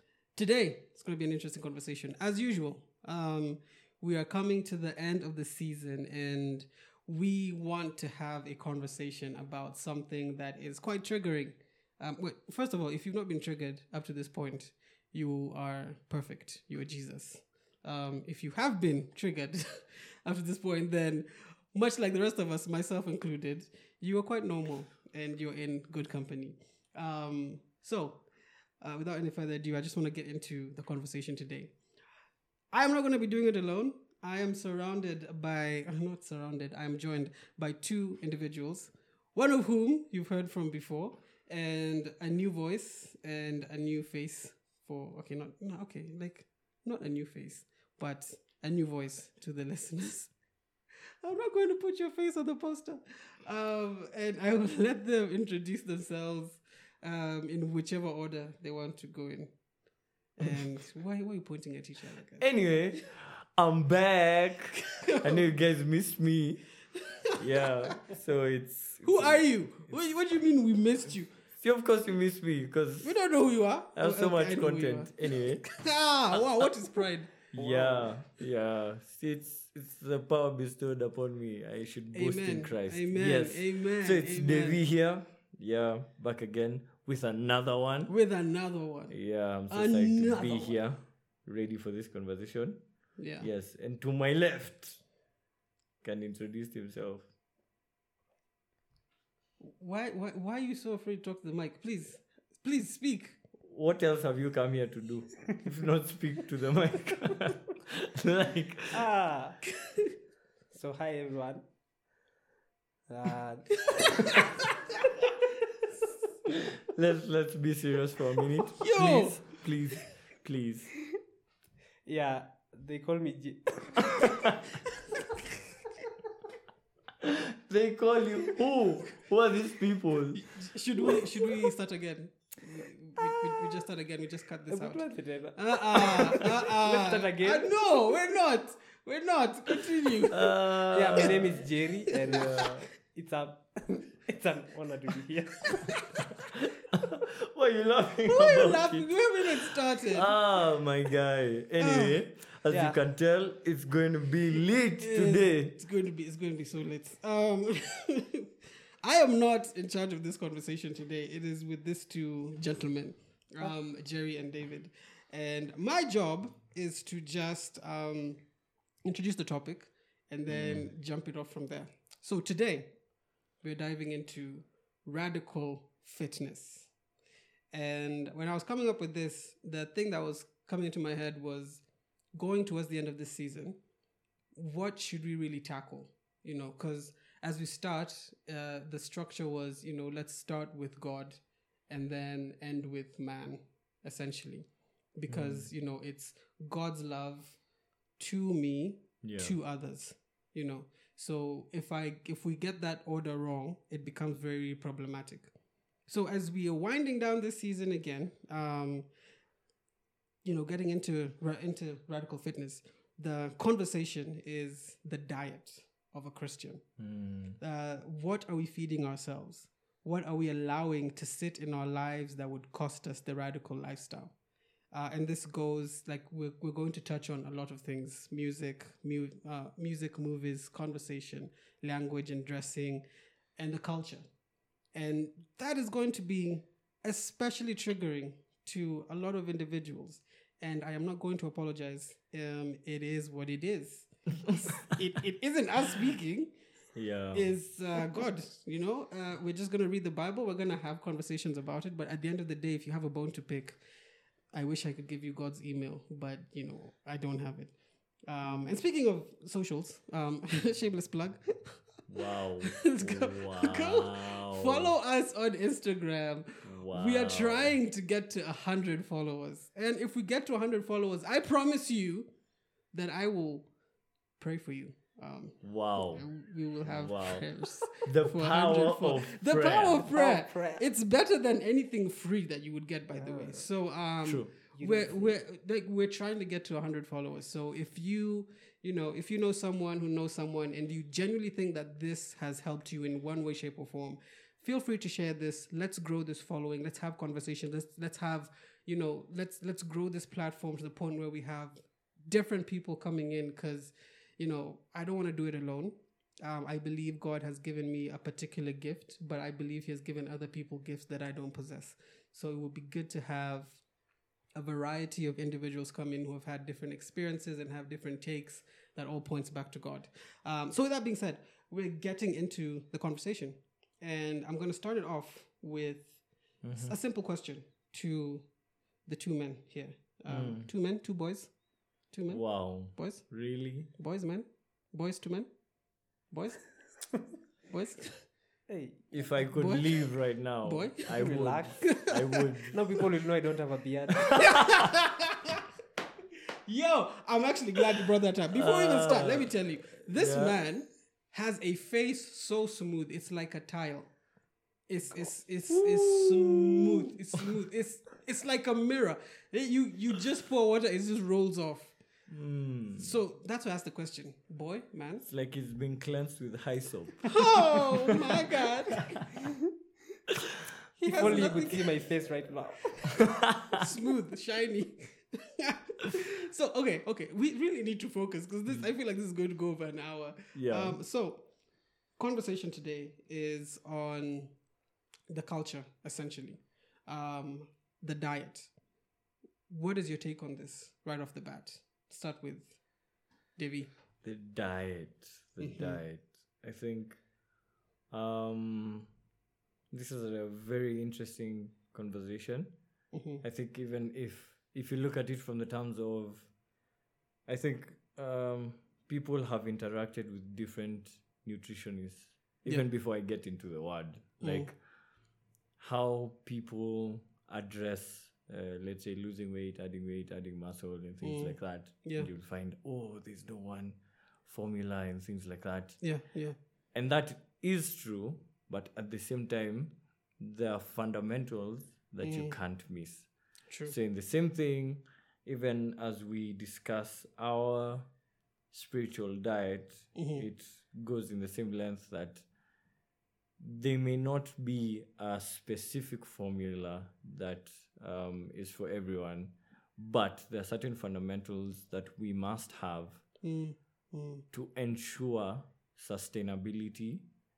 today, it's going to be an interesting conversation. As usual, um, we are coming to the end of the season and we want to have a conversation about something that is quite triggering. Um, wait, first of all, if you've not been triggered up to this point, you are perfect. You are Jesus um, if you have been triggered after this point, then much like the rest of us, myself included, you are quite normal and you're in good company. Um, so, uh, without any further ado, I just want to get into the conversation today. I am not going to be doing it alone. I am surrounded by, I'm not surrounded, I am joined by two individuals, one of whom you've heard from before, and a new voice and a new face for, okay, not, no, okay, like, not a new face, but a new voice to the listeners. I'm not going to put your face on the poster. Um, and I will let them introduce themselves um, in whichever order they want to go in. And why, why are you pointing at each other? guys? Anyway, I'm back. I know you guys missed me. Yeah, so it's. Who are you? What, what do you mean we missed you? See, of course you missed me because We don't know who you are. I have Okay, so I much know who you content. Anyway, are. ah, wow, what is pride? yeah, yeah. See, it's it's the power bestowed upon me. I should boast in Amen. Christ. Amen. Yes. Amen. So it's Amen. Devi here. Yeah, back again with another one. With another one. Yeah, I'm so excited to Another be one. here, ready for this conversation. Yeah. Yes, and to my left can introduce himself. Why, why, why are you so afraid to talk to the mic? Please, please speak. what else have you come here to do if not speak to the mic? like, Ah. so hi everyone. Uh, let's let's be serious for a minute, Yo! please, please, please. yeah, they call me G. They call you who? Who are these people? Should we should we start again? We, we, we- we just start again. We just cut this out. What did I- Uh uh uh Let's start again. no, we're not. We're not. Continue. Uh, yeah, my name is Jerry, and uh, it's a it's an honor to be here. why are you laughing? Why are you about laughing? it? We haven't even started. Oh, Ah, my guy. Anyway, as Ah, Yeah. you can tell, it's going to be lit Yes, today. It's going to be. It's going to be so late. Um, I am not in charge of this conversation today. It is with these two gentlemen, um, Jerry and David, and my job is to just um, introduce the topic and then jump it off from there. So today, we're diving into radical fitness. And when I was coming up with this, the thing that was coming into my head was going towards the end of this season, what should we really tackle? You know, because as we start, uh, the structure was, you know, let's start with God and then end with man, essentially. Because, you know, it's God's love to me, Yeah. to others, you know. So if I if we get that order wrong, it becomes very problematic. So as we are winding down this season again, um, you know, getting into ra- into radical fitness, the conversation is the diet of a Christian. Hmm, Uh, what are we feeding ourselves? What are we allowing to sit in our lives that would cost us the radical lifestyle? Uh, and this goes like we're, we're going to touch on a lot of things music, mu- uh, music, movies, conversation, language and dressing, and the culture. And that is going to be especially triggering to a lot of individuals. And I am not going to apologize. Um, it is what it is. it, it isn't us speaking, Yeah. is uh, God. You know, uh, we're just going to read the Bible. We're going to have conversations about it. But at the end of the day, if you have a bone to pick, I wish I could give you God's email, but you know, I don't have it. Um, and speaking of socials, um, shameless plug. Wow. go, go Wow. follow us on Instagram. We are Wow. trying to get to 100 followers. And if we get to 100 followers, I promise you that I will pray for you. Um, Wow. we will have Wow. prayers. The for power 100 fo- of the prayer. power of prayer. prayer. It's better than anything free that you would get, by the way. So um, True. You we're guys- we're like we're trying to get to 100 followers so if you you know if you know someone who knows someone and you genuinely think that this has helped you in one way shape or form feel free to share this let's grow this following let's have conversations let's let's have you know let's let's grow this platform to the point where we have different people coming in because you know i don't want to do it alone um, i believe god has given me a particular gift but i believe he has given other people gifts that i don't possess so it would be good to have a variety of individuals come in who have had different experiences and have different takes that all points back to God. Um, so with that being said, we're getting into the conversation, and I'm going to start it off with s- a simple question to the two men here. Um, Two men, two boys, two men, Wow. boys, Really? boys, men, boys, two men, boys, boys, Hey, If I could Boy. leave right now, Boy. I would. relax. I would. now people will know I don't have a beard. Yo, I'm actually glad you brought that up. Before we even start, let me tell you, this yeah. man has a face so smooth, it's like a tile. It's it's it's it's smooth. It's smooth. It's it's like a mirror. Eh, You you just pour water, it just rolls off. Mm. So that's why I asked the question. Boy, man. It's like it's been cleansed with hyssop. Oh my god. he if has only you nothing- could see my face right now. smooth, shiny. so okay, okay, we really need to focus because this I feel like this is going to go over an hour. Yeah. Um, so conversation today is on the culture essentially, um, the diet. What is your take on this right off the bat? Start with Devi. the diet the Mhm. diet i think um this is a very interesting conversation Mhm. i think even if if you look at it from the terms of i think um people have interacted with different nutritionists Yeah. Mm-hmm. even before i get into the word like how people address uh, let's say losing weight adding weight adding muscle and things Mm. like that Yeah. and you'll find oh there's no one formula and things like that Yeah, yeah, and that is true but at the same time there are fundamentals that you can't miss true. so in the same thing even as we discuss our spiritual diet Mhm. it goes in the same length that there may not be a specific formula that um, is for everyone, but there are certain fundamentals that we must have Mm, mm, to ensure sustainability